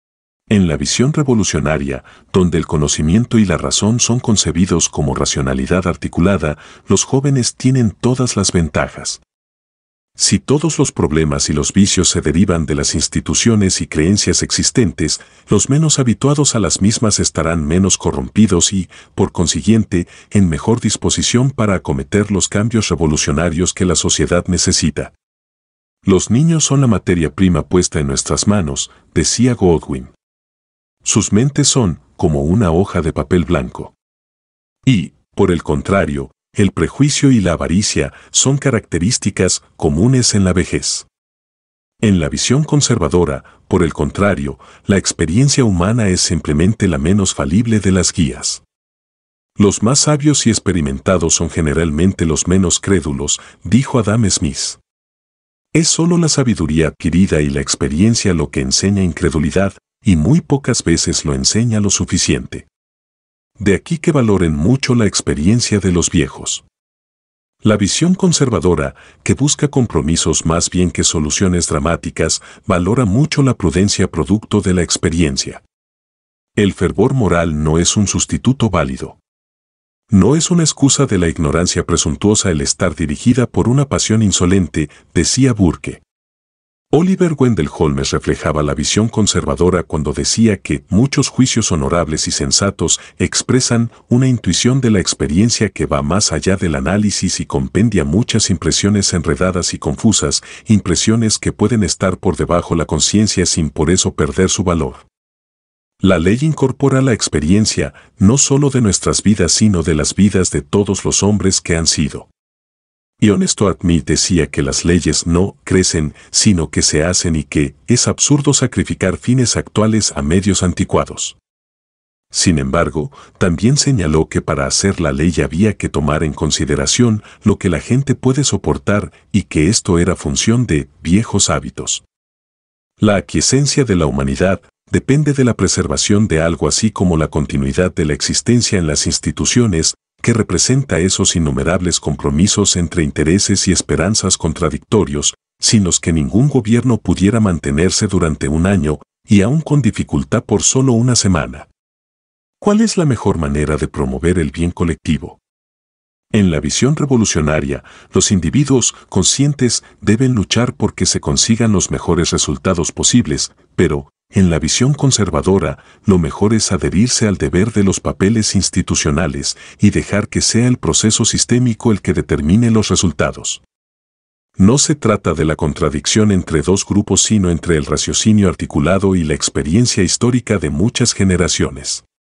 En la visión revolucionaria, donde el conocimiento y la razón son concebidos como racionalidad articulada, los jóvenes tienen todas las ventajas. Si todos los problemas y los vicios se derivan de las instituciones y creencias existentes, los menos habituados a las mismas estarán menos corrompidos y, por consiguiente, en mejor disposición para acometer los cambios revolucionarios que la sociedad necesita. Los niños son la materia prima puesta en nuestras manos, decía Godwin. Sus mentes son como una hoja de papel blanco. Y, por el contrario, el prejuicio y la avaricia son características comunes en la vejez. En la visión conservadora, por el contrario, la experiencia humana es simplemente la menos falible de las guías. Los más sabios y experimentados son generalmente los menos crédulos, dijo Adam Smith. Es solo la sabiduría adquirida y la experiencia lo que enseña incredulidad, y muy pocas veces lo enseña lo suficiente. De aquí que valoren mucho la experiencia de los viejos. La visión conservadora, que busca compromisos más bien que soluciones dramáticas, valora mucho la prudencia producto de la experiencia. El fervor moral no es un sustituto válido. No es una excusa de la ignorancia presuntuosa el estar dirigida por una pasión insolente, decía Burke. Oliver Wendell Holmes reflejaba la visión conservadora cuando decía que muchos juicios honorables y sensatos expresan una intuición de la experiencia que va más allá del análisis y compendia muchas impresiones enredadas y confusas, impresiones que pueden estar por debajo la conciencia sin por eso perder su valor. La ley incorpora la experiencia no solo de nuestras vidas sino de las vidas de todos los hombres que han sido. Y Honesto Admit decía que las leyes no crecen, sino que se hacen y que es absurdo sacrificar fines actuales a medios anticuados. Sin embargo, también señaló que para hacer la ley había que tomar en consideración lo que la gente puede soportar y que esto era función de viejos hábitos. La aquiescencia de la humanidad depende de la preservación de algo así como la continuidad de la existencia en las instituciones, que representa esos innumerables compromisos entre intereses y esperanzas contradictorios, sin los que ningún gobierno pudiera mantenerse durante un año, y aún con dificultad por solo una semana. ¿Cuál es la mejor manera de promover el bien colectivo? En la visión revolucionaria, los individuos conscientes deben luchar porque se consigan los mejores resultados posibles, pero, en la visión conservadora, lo mejor es adherirse al deber de los papeles institucionales y dejar que sea el proceso sistémico el que determine los resultados. No se trata de la contradicción entre dos grupos sino entre el raciocinio articulado y la experiencia histórica de muchas generaciones.